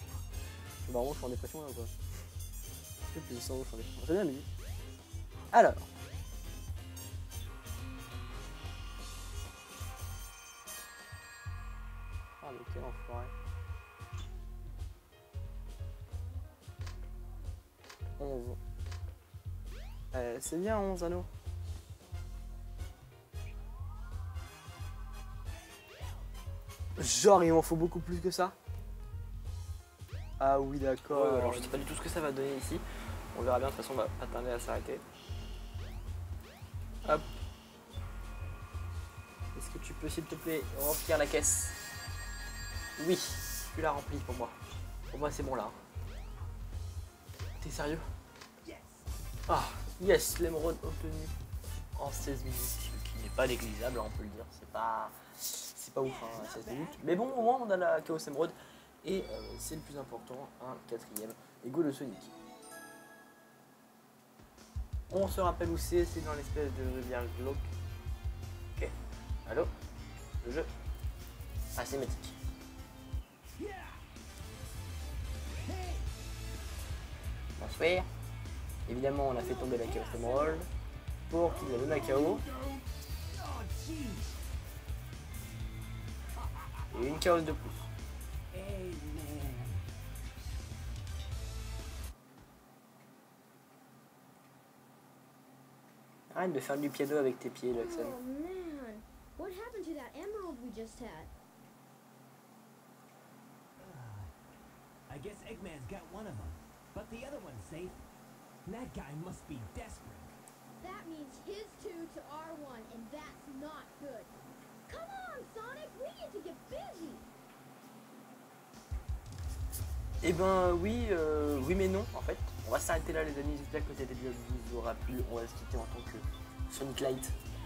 Bah, vraiment, je suis en dépression là quoi? Sais plus, je suis en dépression. J'aime bien musique. Alors. Ah, mais quel enfoiré. 11. Euh, c'est bien 11 anneaux. Genre, il m'en faut beaucoup plus que ça Ah oui, d'accord. Alors, je sais pas du tout ce que ça va donner ici. On verra bien, de toute façon, on va pas tarder à s'arrêter. Hop. Est-ce que tu peux, s'il te plaît, remplir la caisse? Oui, tu l'as remplis pour moi. Pour moi, c'est bon, là. T'es sérieux? Ah, yes, l'émeraude obtenue en 16 minutes, ce qui n'est pas négligeable, hein, on peut le dire. C'est pas, c'est pas ouf, hein, 16 minutes. Mais bon, au moins, on a la Chaos Emerald. Et euh, c'est le plus important, un quatrième, Ego de Sonic. On se rappelle où c'est, c'est dans l'espèce de rivière glauque. Ok, allô? Le jeu? Asymétrique. Bonsoir. Évidemment, on a fait tomber la Chaos Emerald pour qu'il y ait le KO. Et une chaos de plus. Arrête de faire du piano avec tes pieds, Luxon. Oh man, what happened to that emerald we just had? I guess Eggman's got one of them, but the other one's safe. That guy must be desperate. That means his two to our one, and that's not good. Come on, Sonic, we need to get busy. Eh ben oui, euh, oui mais non en fait. On va s'arrêter là les amis, j'espère que cet épisode vous aura plu. On va se quitter en tant que Sonic Light.